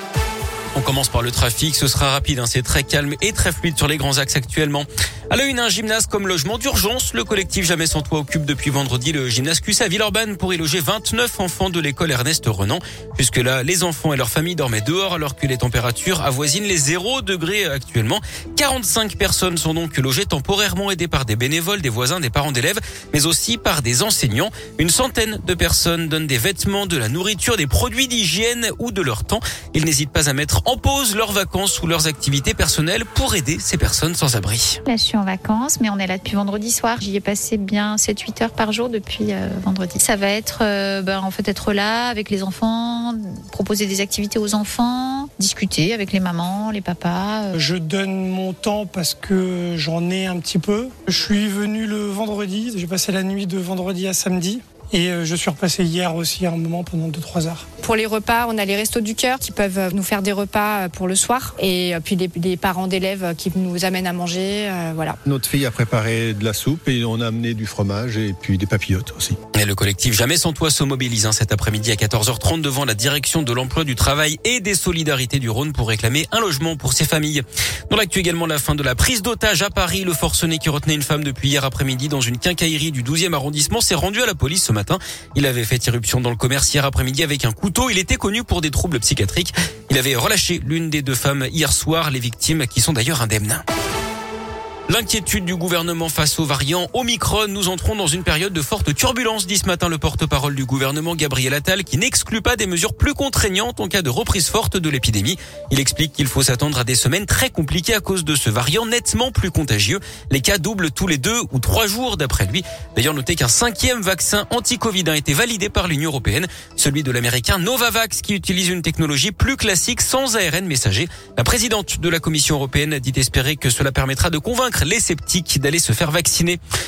On commence par le trafic. Ce sera rapide. Hein. C'est très calme et très fluide sur les grands axes actuellement. À la une, un gymnase comme logement d'urgence. Le collectif Jamais sans toit occupe depuis vendredi le gymnase QC à Villeurbanne pour y loger 29 enfants de l'école Ernest Renan. Jusque-là, les enfants et leurs familles dormaient dehors alors que les températures avoisinent les 0 degrés actuellement. 45 personnes sont donc logées temporairement aidées par des bénévoles, des voisins, des parents d'élèves, mais aussi par des enseignants. Une centaine de personnes donnent des vêtements, de la nourriture, des produits d'hygiène ou de leur temps. Ils n'hésitent pas à mettre en pause leurs vacances ou leurs activités personnelles pour aider ces personnes sans abri. Vacances, mais on est là depuis vendredi soir. J'y ai passé bien 7-8 heures par jour depuis euh, vendredi. Ça va être euh, ben, en fait être là avec les enfants, proposer des activités aux enfants, discuter avec les mamans, les papas. Euh. Je donne mon temps parce que j'en ai un petit peu. Je suis venu le vendredi, j'ai passé la nuit de vendredi à samedi. Et euh, je suis repassé hier aussi un moment pendant 2-3 heures. Pour les repas, on a les restos du cœur qui peuvent euh, nous faire des repas euh, pour le soir. Et puis des, parents d'élèves qui nous amènent à manger. voilà. Notre fille a préparé de la soupe et on a amené du fromage et puis des papillotes aussi. Et le collectif Jamais sans toi se mobilise hein, cet après-midi à 14h30 devant la direction de l'emploi du travail et des solidarités du Rhône pour réclamer un logement pour ses familles. Dans l'actu également la fin de la prise d'otage à Paris. Le forcené qui retenait une femme depuis hier après-midi dans une quincaillerie du 12e arrondissement s'est rendu à la police ce matin. Il avait fait irruption dans le commerce hier après-midi avec un couteau. Il était connu pour des troubles psychiatriques. Il avait relâché l'une des deux femmes hier soir, les victimes qui sont d'ailleurs indemnes. L'inquiétude du gouvernement face aux variants Omicron. Nous entrons dans une période de forte turbulence, dit ce matin le porte-parole du gouvernement Gabriel Attal, qui n'exclut pas des mesures plus contraignantes en cas de reprise forte de l'épidémie. Il explique qu'il faut s'attendre à des semaines très compliquées à cause de ce variant nettement plus contagieux. Les cas doublent tous les deux ou trois jours d'après lui. D'ailleurs, notez qu'un cinquième vaccin anti-Covid a été validé par l'Union européenne, celui de l'américain Novavax, qui utilise une technologie plus classique sans ARN messager. La présidente de la Commission européenne dit espérer que cela permettra de convaincre les sceptiques d'aller se faire vacciner.